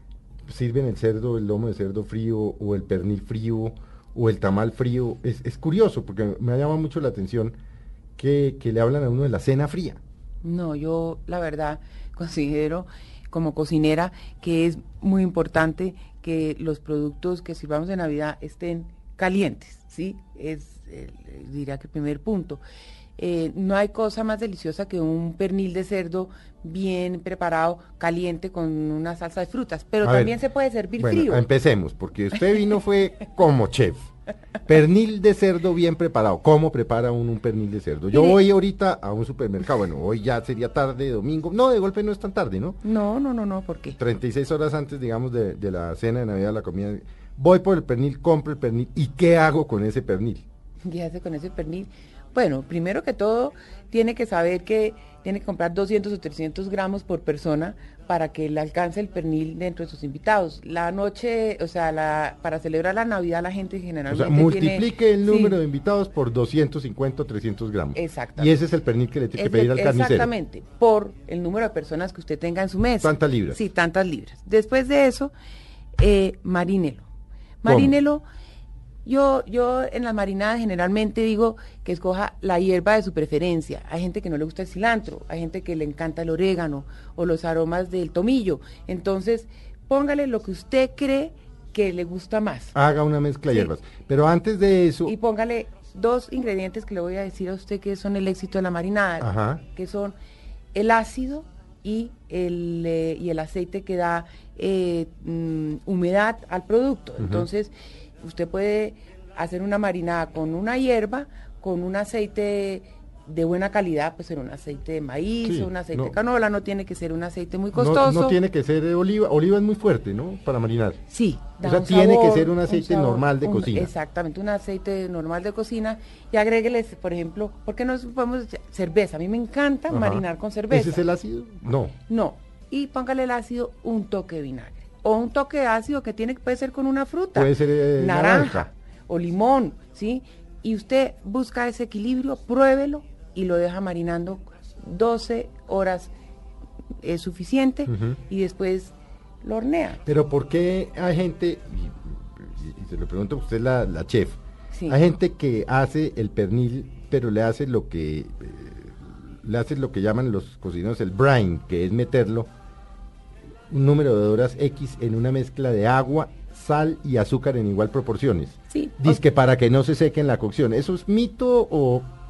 Sirven el cerdo, el lomo de cerdo frío, o el pernil frío, o el tamal frío. Es, es curioso, porque me ha llamado mucho la atención que, que le hablan a uno de la cena fría. No, yo la verdad considero como cocinera que es muy importante que los productos que sirvamos de Navidad estén calientes, ¿sí? Es, el- diría que el primer punto. Eh, no hay cosa más deliciosa que un pernil de cerdo bien preparado, caliente, con una salsa de frutas, pero A ver, también se puede servir bueno, frío. empecemos, porque usted vino fue como chef. Pernil de cerdo bien preparado. ¿Cómo prepara uno un pernil de cerdo? Yo voy ahorita a un supermercado. Bueno, hoy ya sería tarde, domingo. No, de golpe no es tan tarde, ¿no? No, no, no, no, ¿por qué? 36 horas antes, digamos, de, de la cena de Navidad, la comida. Voy por el pernil, compro el pernil. ¿Y qué hago con ese pernil? ¿Qué hace con ese pernil? Bueno, primero que todo, tiene que saber que tiene que comprar 200 o 300 gramos por persona para que le alcance el pernil dentro de sus invitados. La noche, o sea, la, para celebrar la Navidad la gente O generalmente sea, tiene- multiplique el sí, número de invitados por 250 o 300 gramos. Exactamente. Y ese es el pernil que le tiene que pedir el- al carnicero. Exactamente, por el número de personas que usted tenga en su mesa. Tantas libras. Sí, tantas libras. Después de eso, eh, marínelo. Marínelo. Yo, yo en las marinadas generalmente digo que escoja la hierba de su preferencia. Hay gente que no le gusta el cilantro, hay gente que le encanta el orégano o los aromas del tomillo. Entonces, póngale lo que usted cree que le gusta más. Haga una mezcla de Sí. hierbas. Pero antes de eso, Y póngale dos ingredientes que le voy a decir a usted que son el éxito de la marinada, Ajá. que son el ácido y el, eh, y el aceite que da eh, mm, humedad al producto. Entonces, usted puede hacer una marinada con una hierba, con un aceite de buena calidad, pues ser un aceite de maíz Sí, o un aceite no. de canola, no tiene que ser un aceite muy no, costoso. no tiene que ser de oliva. Oliva es muy fuerte, ¿no? Para marinar. Sí. O sea, tiene que ser un aceite sabor, normal de un- cocina. Exactamente, un aceite normal de cocina y agrégueles, por ejemplo, ¿por qué no podemos cerveza? A mí me encanta Ajá. marinar con cerveza. ¿Ese es el ácido? No. No, y póngale el ácido un toque de vinagre o un toque de ácido que tiene puede ser con una fruta, Puede ser, eh, naranja, naranja. o limón, ¿sí? Y usted busca ese equilibrio, pruébelo y lo deja marinando 12 horas es suficiente y después lo hornea. Pero ¿por qué hay gente, y, y- y se lo pregunto a usted, la, la chef, Sí. hay gente que hace el pernil, pero le hace lo que, eh, le hace lo que llaman los cocineros el brine, que es meterlo un número de horas X en una mezcla de agua, sal y azúcar en igual proporciones. Sí, Dice que para que no se seque en la cocción. ¿Eso es mito o